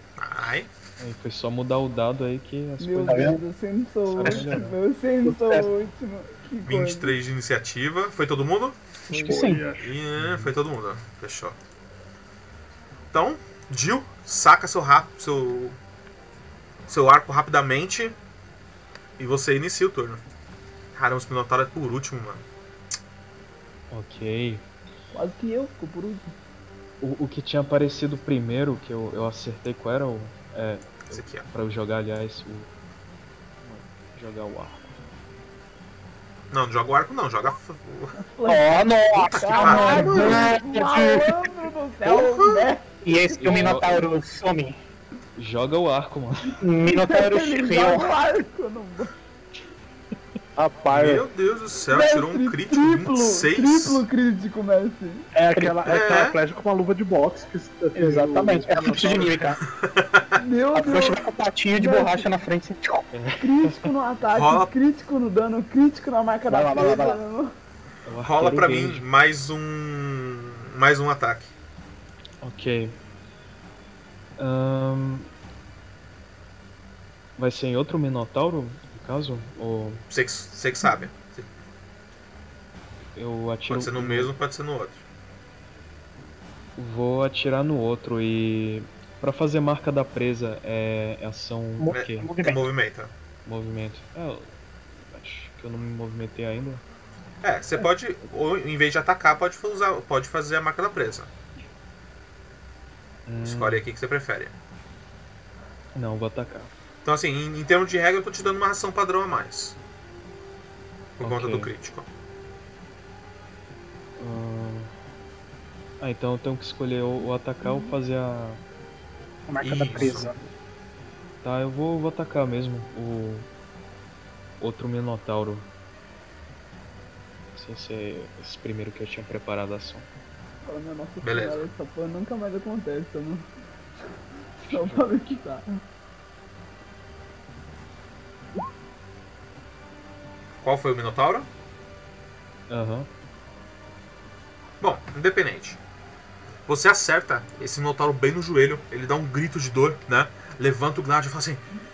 Ai. Aí foi só mudar o dado aí que as Meu coisas... Deus, eu sempre sou o Tá vendo? último. Eu sempre sou o último. Que coisa. 23 de iniciativa. Foi todo mundo? Acho que sim. Olha, Ih, foi todo mundo. Fechou. Então, Jill, saca seu, ra- seu, seu arco rapidamente e você inicia o turno. Caramba, os Minotauros é por último, mano. Ok. Quase que eu fico por último. O, o que tinha aparecido primeiro, que eu, eu acertei qual era o... É, Esse aqui, ó. pra eu jogar, aliás, o... Jogar o arco. Não, não joga o arco, não. Joga. f- Tá o- Ó, nossa! Caralho, mano. Malandro do céu, né? E esse que o Minotauro some. Joga o arco, mano. Minotauro Ele Shion. joga o arco, eu não vou. Rapaz, Meu Deus do céu, tirou um Mestre, crítico triplo, 26. triplo crítico, mestre. É aquela, é aquela É. flecha com uma luva de boxe. Que, que exatamente. o- É a flecha de anime, cara. Meu A Deus, flecha vai com a patinha de borracha na frente. crítico no ataque, Rola. crítico no dano, crítico na marca Vai da né, lá, vai lá, presa, vai lá. meu irmão. É o arco Rola pra mim verde. mais um. Mais um ataque. Ok. Ahn, Vai ser em outro Minotauro, no caso? Ou Você que, você que sabe. eu atiro. Pode ser no mesmo, pode ser no outro. Vou atirar no outro e. Pra fazer marca da presa é é ação. Mo- o quê? É Movimento. movimento. Movimento. É, eu acho que eu não me movimentei ainda. É, você pode, ou em vez de atacar, pode, fa- usar, pode fazer a marca da presa. Hum, Escolhe aqui que você prefere. Não, vou atacar. Então, assim, em, em termos de regra, eu tô te dando uma ração padrão a mais. Por conta Ok. do crítico. Ahn, Ah, então eu tenho que escolher ou, ou atacar ou fazer a. A marca da presa. Tá, eu vou, vou atacar mesmo o outro Minotauro. Sem ser esse primeiro que eu tinha preparado a ação. Fala, meu, nossa Beleza. senhora, essa Então, porra nunca mais acontece, mano. Só pra avisar. Qual foi o Minotauro? Aham. Bom, independente. Você acerta esse Minotauro bem no joelho, ele dá um grito de dor, né? Levanta o Gnad e fala assim: